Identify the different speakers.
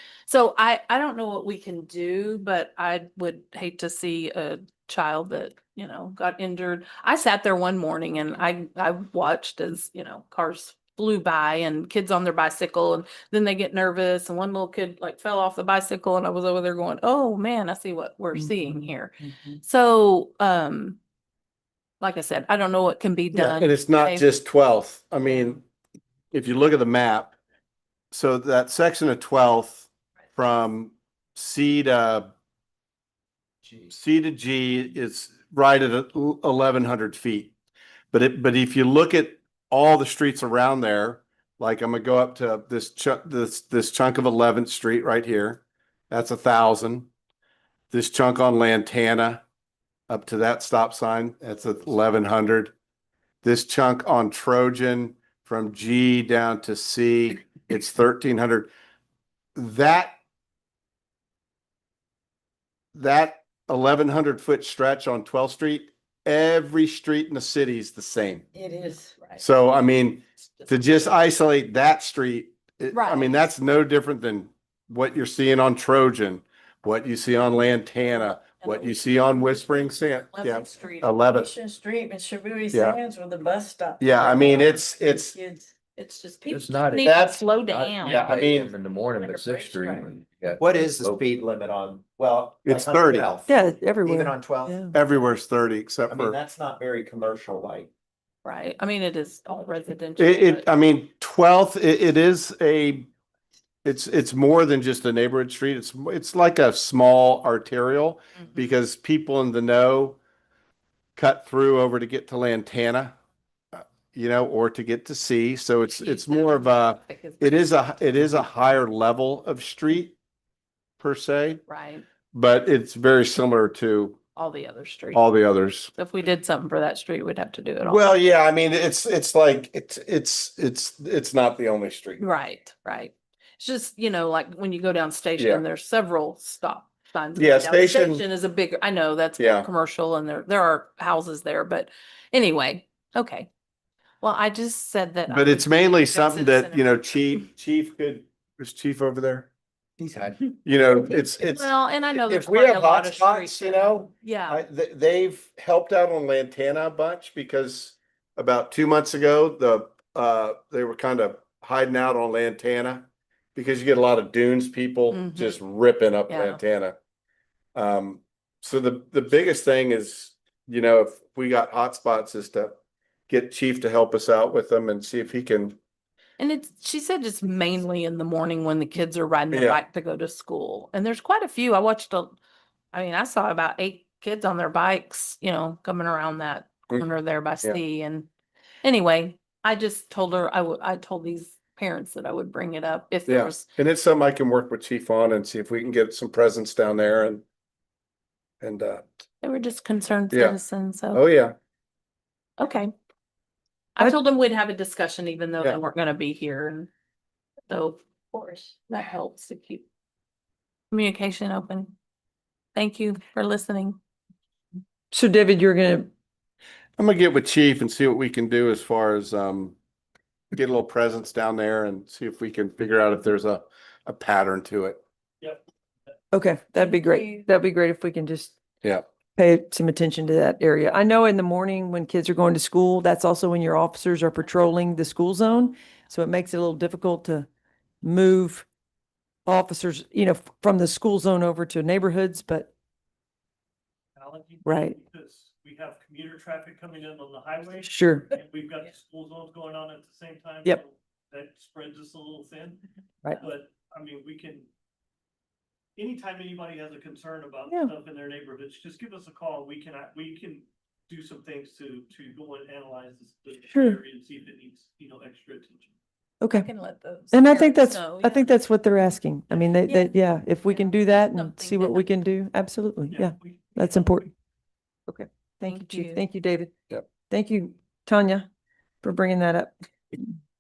Speaker 1: So I, I don't know what we can do, but I would hate to see a child that, you know, got injured. I sat there one morning and I, I watched as, you know, cars flew by and kids on their bicycle and then they get nervous and one little kid like fell off the bicycle and I was over there going, oh man, I see what we're
Speaker 2: Mm-hmm.
Speaker 1: seeing here. So, um, like I said, I don't know what can be
Speaker 2: Yeah, And
Speaker 1: done.
Speaker 2: it's not
Speaker 1: Okay.
Speaker 2: just twelfth. I mean, if you look at the map, so that section of twelfth from C to C to G is right at eleven hundred feet. But it, but if you look at all the streets around there, like I'm gonna go up to this chunk, this, this chunk of Eleventh Street right here. That's a thousand. This chunk on Lantana, up to that stop sign, that's eleven hundred. This chunk on Trojan from G down to C, it's thirteen hundred. That that eleven hundred foot stretch on Twelfth Street, every street in the city is the same.
Speaker 3: It is, right.
Speaker 2: So I mean, to just isolate that street, it- I
Speaker 1: Right.
Speaker 2: mean, that's no different than what you're seeing on Trojan, what you see on Lantana, what you see on Whispering Sand. Yeah,
Speaker 1: 11th Street,
Speaker 2: eleventh.
Speaker 3: Mission Street and Shabooty
Speaker 2: Yeah.
Speaker 3: Sands with the bus stop.
Speaker 2: Yeah, I mean, it's, it's,
Speaker 3: Kids.
Speaker 1: It's just people
Speaker 4: It's not.
Speaker 1: need to
Speaker 2: That's-
Speaker 1: slow
Speaker 4: not-
Speaker 1: down.
Speaker 2: yeah, I mean-
Speaker 4: In the morning, but Sixth Street.
Speaker 3: Right.
Speaker 4: when you got-
Speaker 5: What is the
Speaker 4: Oh,
Speaker 5: speed limit on, well?
Speaker 2: It's
Speaker 5: like on
Speaker 2: 30.
Speaker 5: 12th?
Speaker 6: Yeah, everywhere.
Speaker 5: Even on
Speaker 6: Yeah.
Speaker 5: twelve?
Speaker 2: everywhere's thirty except
Speaker 5: I mean,
Speaker 2: for,
Speaker 5: that's not very commercial like.
Speaker 1: Right. I mean, it is all residential.
Speaker 2: it, it,
Speaker 1: but-
Speaker 2: I mean, Twelfth, it, it is a, it's, it's more than just a neighborhood street. It's, it's like a small arterial
Speaker 1: Mhm.
Speaker 2: because people in the know cut through over to get to Lantana, uh, you know, or to get to C. So it's,
Speaker 1: Jeez,
Speaker 2: it's
Speaker 1: that
Speaker 2: more of a,
Speaker 1: traffic is
Speaker 2: it is a, it is a higher level of street per se,
Speaker 1: Right,
Speaker 2: but it's very similar to
Speaker 1: all the other streets.
Speaker 2: all the others.
Speaker 1: So If we did something for that street, we'd have to do it all.
Speaker 2: Well, yeah, I mean, it's, it's like, it's, it's, it's, it's not the only street.
Speaker 1: Right, right. It's just, you know, like when you go down
Speaker 2: Yeah.
Speaker 1: station, there's several stop signs.
Speaker 2: Yeah,
Speaker 1: going down. The
Speaker 2: Station-
Speaker 1: Is a bigger, I know that's
Speaker 2: Yeah.
Speaker 1: more commercial and there, there are houses there, but anyway, okay. Well, I just said that. I
Speaker 2: But
Speaker 1: would
Speaker 2: it's mainly
Speaker 1: that's
Speaker 2: something
Speaker 1: in
Speaker 2: that, you know,
Speaker 1: Cinnamon.
Speaker 2: chief, chief could, was chief over there?
Speaker 4: He's had.
Speaker 2: You know, it's, it's.
Speaker 1: Well, and I know there's
Speaker 2: If we
Speaker 1: quite a
Speaker 2: have
Speaker 1: lot of streets.
Speaker 2: hotspots, you know,
Speaker 1: Yeah,
Speaker 2: I, th- they've helped out on Lantana a bunch because about two months ago, the, uh, they were kind of hiding out on Lantana. Because you get a lot of dunes people
Speaker 1: Mhm.
Speaker 2: just ripping up
Speaker 1: Yeah.
Speaker 2: Lantana. Um, so the, the biggest thing is, you know, if we got hotspots is to get chief to help us out with them and see if he can,
Speaker 1: and it's, she said it's mainly in the morning when the kids are riding
Speaker 2: Yeah.
Speaker 1: their bike to go to school. And there's quite a few. I watched a, I mean, I saw about eight kids on their bikes, you know, coming around that
Speaker 2: Mm.
Speaker 1: corner there by
Speaker 2: Yeah.
Speaker 1: C and anyway, I just told her, I would, I told these parents that I would bring it up if
Speaker 2: Yeah.
Speaker 1: there was,
Speaker 2: and it's something I can work with chief on and see if we can get some presence down there and. And, uh,
Speaker 1: they were just concerned
Speaker 2: Yeah.
Speaker 1: citizens,
Speaker 2: oh
Speaker 1: so,
Speaker 2: yeah,
Speaker 1: okay. I told them we'd have a discussion even though
Speaker 2: Yeah.
Speaker 1: they weren't gonna be here and so
Speaker 3: Of course.
Speaker 1: that helps to keep communication open. Thank you for listening.
Speaker 6: So David, you're gonna,
Speaker 2: I'm gonna get with chief and see what we can do as far as, um, get a little presence down there and see if we can figure out if there's a, a pattern to it.
Speaker 6: okay, that'd be
Speaker 3: Thank you.
Speaker 6: great. That'd be great if we can just
Speaker 2: Yeah.
Speaker 6: pay some attention to that area. I know in the morning when kids are going to school, that's also when your officers are patrolling the school zone. So it makes it a little difficult to move officers, you know, f- from the school zone over to neighborhoods, but
Speaker 7: technology.
Speaker 6: Right.
Speaker 7: Because we have commuter traffic coming in on the highway.
Speaker 6: sure.
Speaker 7: And we've got the school zones going on at the same time.
Speaker 6: Yep.
Speaker 7: so That spreads us a little thin.
Speaker 6: Right.
Speaker 7: But, I mean, we can, anytime anybody has a concern about
Speaker 6: Yeah.
Speaker 7: stuff in their neighborhoods, just give us a call. We can, we can do some things to, to go and analyze this. this
Speaker 6: Sure.
Speaker 7: area And see if it needs, you know, extra attention.
Speaker 6: Okay.
Speaker 1: Can let those.
Speaker 6: And I think that's,
Speaker 1: know,
Speaker 6: I think
Speaker 1: yeah.
Speaker 6: that's what they're asking. I mean, they,
Speaker 1: Yeah.
Speaker 6: they, yeah, if we
Speaker 1: Yeah.
Speaker 6: can do that and
Speaker 1: Something
Speaker 6: see
Speaker 1: to
Speaker 6: what we
Speaker 1: help.
Speaker 6: can do, absolutely, yeah.
Speaker 7: we- we
Speaker 6: that's
Speaker 7: can-
Speaker 6: important. Okay, thank you,
Speaker 1: Thank
Speaker 6: Chief.
Speaker 1: you.
Speaker 6: Thank you, David.
Speaker 2: Yep.
Speaker 6: Thank you, Tanya, for bringing that up.